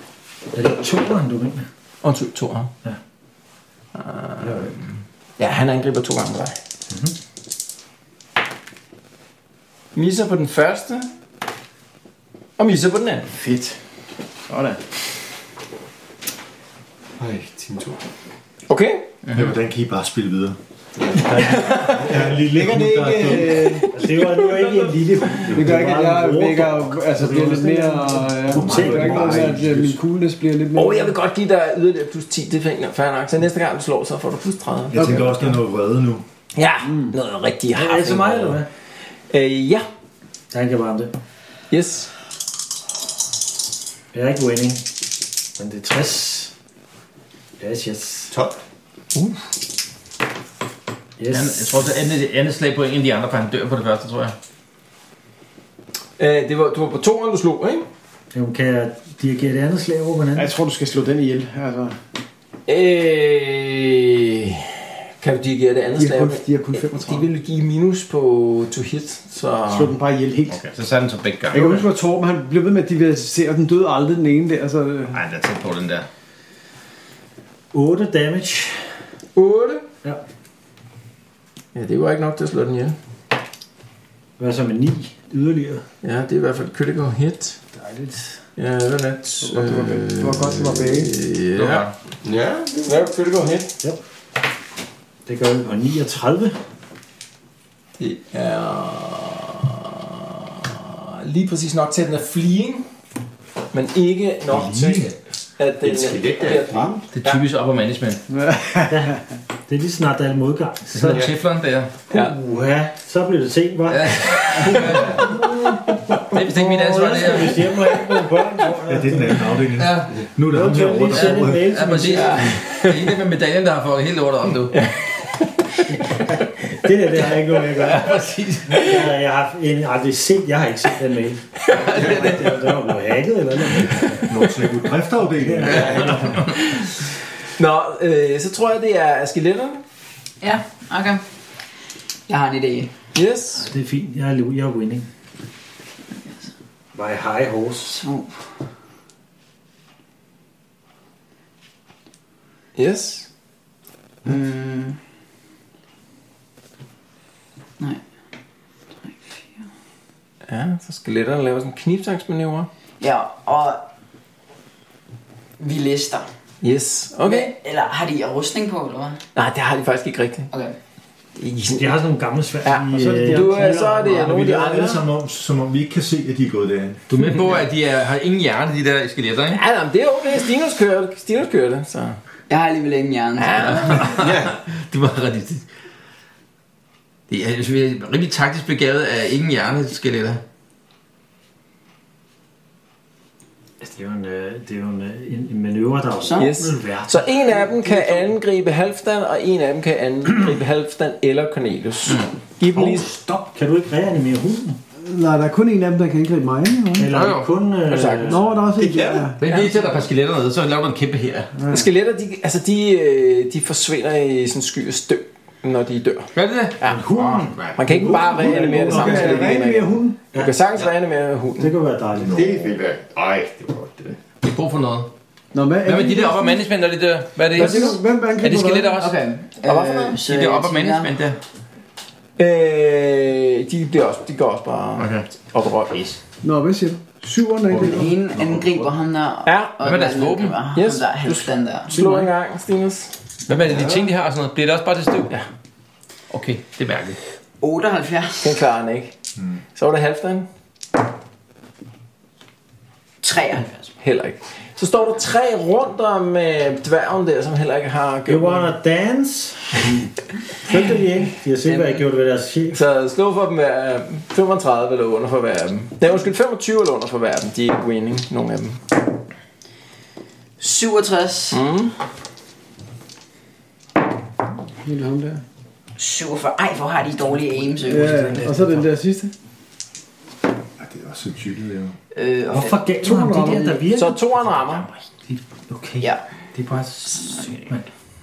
Er det toeren, du mener? Undskyld, toeren. Ja. Øh, ja, han angriber to gange med dig. Mm-hmm. Misser på den første. Og misser på den anden. Fedt. Sådan. Ej, team 2. Okay. Ja, hvordan kan I bare spille videre? Ja, en lille Ligger det ikke... Øh, Altså, Det var nu ikke en lille hund. Det gør ikke, at var jeg en vækker, råfugl. altså bliver lidt mere, ja, det gør ikke noget, med, at øh, min coolness bliver lidt mere. og jeg vil godt give dig yderligere plus 10. Det er fint, fair nok. Så næste gang du slår, så får du plus 30. Jeg tænker også, der er noget vrede nu. Ja, noget rigtig hardt. Er det til mig, eller hvad? Øh, ja. Ja, Han kan varme det. Yes. Jeg er ikke winning. Men det er 60. Yes, yes. 12. Yes. Han, jeg tror, det andet, det andet slag på en af de andre, for han dør på det første, tror jeg. Øh, det var, du var på toeren, du slog, ikke? Jamen, kan jeg dirigere det andet slag over på den Ja, anden? Jeg tror, du skal slå den ihjel. Altså, Øh, kan du dirigere det andet de, har slag? kun, de har kun De 35. vil give minus på to hit, så... Slå den bare ihjel helt. Okay. Så satte han så begge gange. Jeg kan huske, hvor Torben han blev ved med at diversificere, og den døde aldrig den ene der. Så, øh, Ej, den er tæt på den der. 8 damage. 8. Ja. Ja, det var ikke nok til at slå den ihjel. Hvad så med 9 yderligere? Ja, det er i hvert fald critical hit. Dejligt. Ja, det var net. det var- det var godt, det var begge. øh, Det var Ja, godt. Ja, det var critical hit. Det gør vi på 39. Det er... Lige præcis nok til, at den er fleeing, men ikke nok til, at den Et skelet, der er bliver fleeing. ramt. Det er typisk op management. Det er lige snart, der er en modgang. Det er sådan noget teflon der. Ja. Uha, så blev det sent, var. Ja. Det er vist ikke mit ansvar, det her. Hvis jeg må have nogle børn, Ja, det er den anden afdeling. Ja, Nu er det ham så kan herovre, jeg lige der sende en over. mail ja til min præcis. Det er en med medaljen, der har fået helt lortet op nu. chef. Det der, det har jeg ikke noget med at gøre. Jeg, jeg har en, ej, det er sent, jeg har ikke set den mail. Det var blevet hacket eller noget. Nå, så er det driftafdelingen. Nå, øh, så tror jeg, det er skeletterne. Ja, okay. Jeg har en idé. Yes. Det er fint, jeg er, lo- jeg er winning. My high horse. To. Yes. Mm. Nej. Tre, fire. Ja, så skeletterne laver sådan en knibtangsmanøvre. Ja, og vi lister. Yes. Okay. Eller har de rustning på, eller hvad? Nej, det har de faktisk ikke rigtigt. Okay. De har sådan nogle gamle svær. Ja, i, og så er det øh, der- Du, øh, så er det kniver og- nogle Vi af de lader andre. alle sammen om, som om vi ikke kan se, at de er gået derhen. Du er med på, at de er, har ingen hjerne, de der skeletter, ikke? Ja, jamen, det er okay. Stinus kører det. Stinus kører det, så... Jeg har alligevel ingen hjerne. Øh, Ja. Det var rigtigt. Det er, jeg synes, vi er rimelig taktisk begavet af ingen hjerneskeletter. Altså, Det er jo en, øh, det er jo en, øh, en, en manøvre, der er Så. Yes. Så en af dem kan angribe Halfdan, og en af dem kan angribe Halfdan eller Cornelius. Giv dem lige... Stop. Kan du ikke reanimere hunden? nej, der er kun en af dem, der kan angribe mig. Ikke? Eller Jo, jo. kun... Øh, Sagtens. Nå, der er også en der. Men lige sætter et par skeletter ned, så laver du en kæmpe her. Skeletter, de, altså, de, øh, de forsvinder i sådan sky og støv, når de dør. Gør det det? Ja. hunden. Man kan ikke bare reanimere det samme Okay, skelet. rene igen og mere igen. hunden. Du kan sagtens reanimere Det hunden. kan være dejligt. det vil være... Ej, det var godt, det der. Det er brug for noget. Nå, hvad, Hvad med de der op management, når de dør? Hvad er det? Hvad siger du? Hvem angriber Er det skeletter også? Okay. Og hvad for noget? De der op management der. Øh, de, bliver også, de går også bare okay. op og røg. Nå, hvad siger du? Syveren er Den ikke ene angriber ham der. Ja, og hvad med deres den anden våben? angriber ham Yes. Der halvstand der. Slå en gang, Stinus. Hvad med det, de ting, de har og sådan noget? Bliver det også bare til støv? Ja. Okay, det er mærkeligt. 78. Den klarer han ikke. Mm. Så var det Halfdan. 73. Heller ikke. Så står der tre rundt om øh, dværgen der, som heller ikke har You gjort noget. wanna dance? Følte de ikke? De har set, hvad jeg gjorde ved deres chef. Så slå for dem hver, øh, 35 eller under for hver af dem. Nej, undskyld, 25 eller under for hver af dem. De er ikke winning, nogen af dem. 67. Mm. Hele ham der. 47. Ej, hvor har de dårlige aims. Ja. Ja, og så den der sidste. Ja, det er også så tydeligt, det er jo. Øh, og Hvorfor gav du ham de der, der virker? Så toeren rammer. Okay, Ja. det er bare sygt, mand.